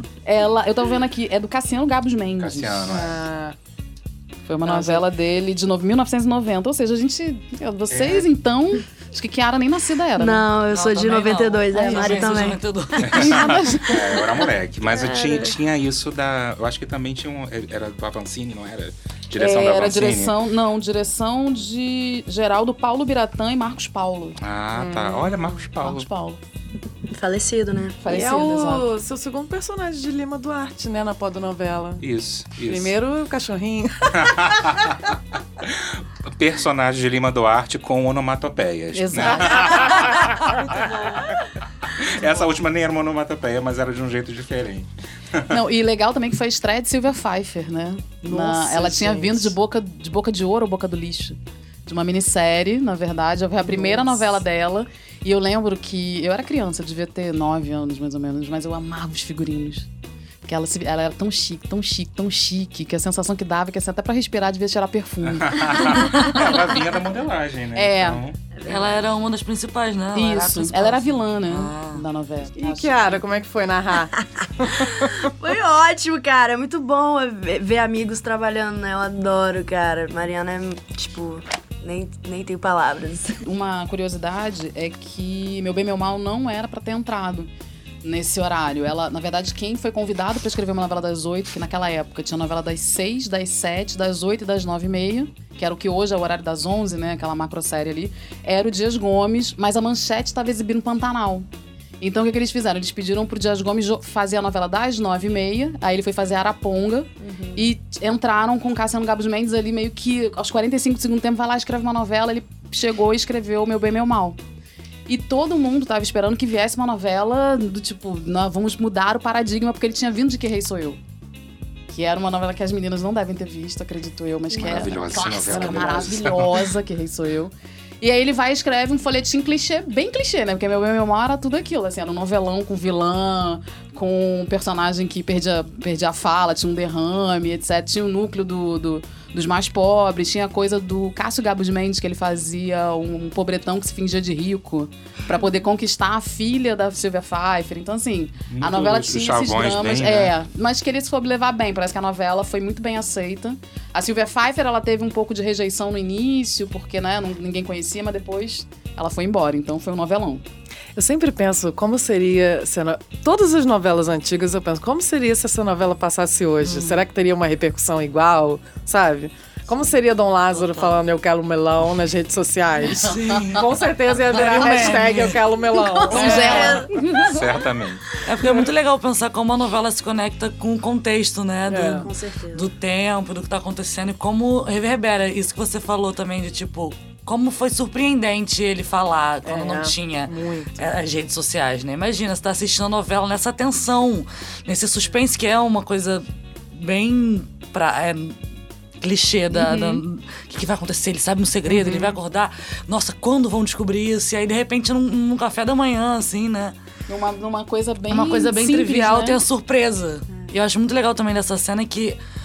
ela, eu tô vendo aqui, é do Cassiano Gabos Mendes. Cassiano, é. Ah, Foi uma Nossa. novela dele de no- 1990. Ou seja, a gente. Vocês, então. Acho que Kiara nem nascida era. né? Não, eu sou de também 92, não. é, Eu Mari sou de também. 92. É, eu era moleque. Mas eu tinha, tinha isso da. Eu acho que também tinha um. Era do Avancini, não era? Direção da Era Avancini. direção. Não, direção de Geraldo Paulo Biratã e Marcos Paulo. Ah, tá. Olha, Marcos Paulo. Marcos Paulo. Falecido, né? e Falecido, é exato. o seu segundo personagem de Lima Duarte, né, na novela. Isso, isso. Primeiro o cachorrinho. Personagem de Lima Duarte com onomatopeias. né? Exato. Essa última nem era uma onomatopeia, mas era de um jeito diferente. Não, e legal também que foi a estreia de Silvia Pfeiffer, né? Na- Nossa, ela tinha gente. vindo de boca, de boca de Ouro ou Boca do Lixo. De uma minissérie, na verdade. Foi a primeira Nossa. novela dela. E eu lembro que. Eu era criança, eu devia ter nove anos mais ou menos, mas eu amava os figurinos. Porque ela, se- ela era tão chique, tão chique, tão chique, que a sensação que dava é que assim, até pra respirar devia cheirar perfume. Ela vinha da modelagem, né? É. Então, Ela era uma das principais, né? Ela era Isso. principal. Ela era a vilã, né? Ah. Da novela. E Acho Kiara, como é que foi narrar? Foi ótimo, cara. É muito bom ver, ver amigos trabalhando, né? Eu adoro, cara. Mariana é, tipo, nem, nem tenho palavras. Uma curiosidade é que Meu Bem Meu Mal não era pra ter entrado nesse horário. Ela, na verdade, quem foi convidado pra escrever uma novela das oito, que naquela época tinha novela das seis, das sete, das oito e das nove e meia, que era o que hoje é o horário das onze, né? Aquela macro série ali, era o Dias Gomes, mas a manchete estava exibindo Pantanal. Então o que, que eles fizeram? Eles pediram pro Dias Gomes fazer a novela das nove e meia, aí ele foi fazer Araponga e t- entraram com Cassiano Gabos Mendes ali meio que aos 45 do segundo tempo, vai lá, escreve uma novela, ele chegou e escreveu Meu Bem, Meu Mal. E todo mundo tava esperando que viesse uma novela do tipo, "Não, vamos mudar o paradigma, porque ele tinha vindo de Que Rei Sou Eu. que era uma novela que as meninas não devem ter visto, acredito eu, mas que é Maravilhosa essa clássica, novela, maravilhosa, que Rei Sou Eu. E aí ele vai e escreve um folhetim clichê, bem clichê, né? Porque meu bem, meu era tudo aquilo, assim, era um novelão com vilã, com um personagem que perdia, perdia a fala, tinha um derrame, etc. Tinha o núcleo do, do- dos mais pobres, tinha a coisa do Cássio Gabos Mendes, que ele fazia um pobretão que se fingia de rico pra poder conquistar a filha da Silvia Pfeiffer. Então, assim, a Muito novela os tinha esses dramas. bem, né? É, mas que ele soube levar bem. Parece que a novela foi muito bem aceita. A Silvia Pfeiffer, ela teve um pouco de rejeição no início, porque, né, ninguém conhecia, mas depois ela foi embora. Então foi um novelão. Eu sempre penso como seria. Se a no- Todas as novelas antigas eu penso, como seria se essa novela passasse hoje? Hum. Será que teria uma repercussão igual? Sabe? Como seria Dom Lázaro falando eu quero melão nas redes sociais? Com certeza ia virar Daria um hashtag eu quero melão. Congela. Certamente. É porque é muito legal pensar como a novela se conecta com o contexto, né? Do, É. Com certeza. do tempo, do que tá acontecendo e como reverbera. Isso que você falou também de tipo. Como foi surpreendente ele falar quando É, não tinha muito. é, as redes sociais, né? Imagina, você tá assistindo a novela nessa tensão, nesse suspense que é uma coisa bem pra, é, clichê da. da- O que, que vai acontecer? Ele sabe um segredo, ele vai acordar. Nossa, quando vão descobrir isso? E aí, de repente, num, num café da manhã, assim, né? Numa, numa coisa bem. uma coisa bem simples, trivial, né? tem a surpresa. E eu acho muito legal também dessa cena que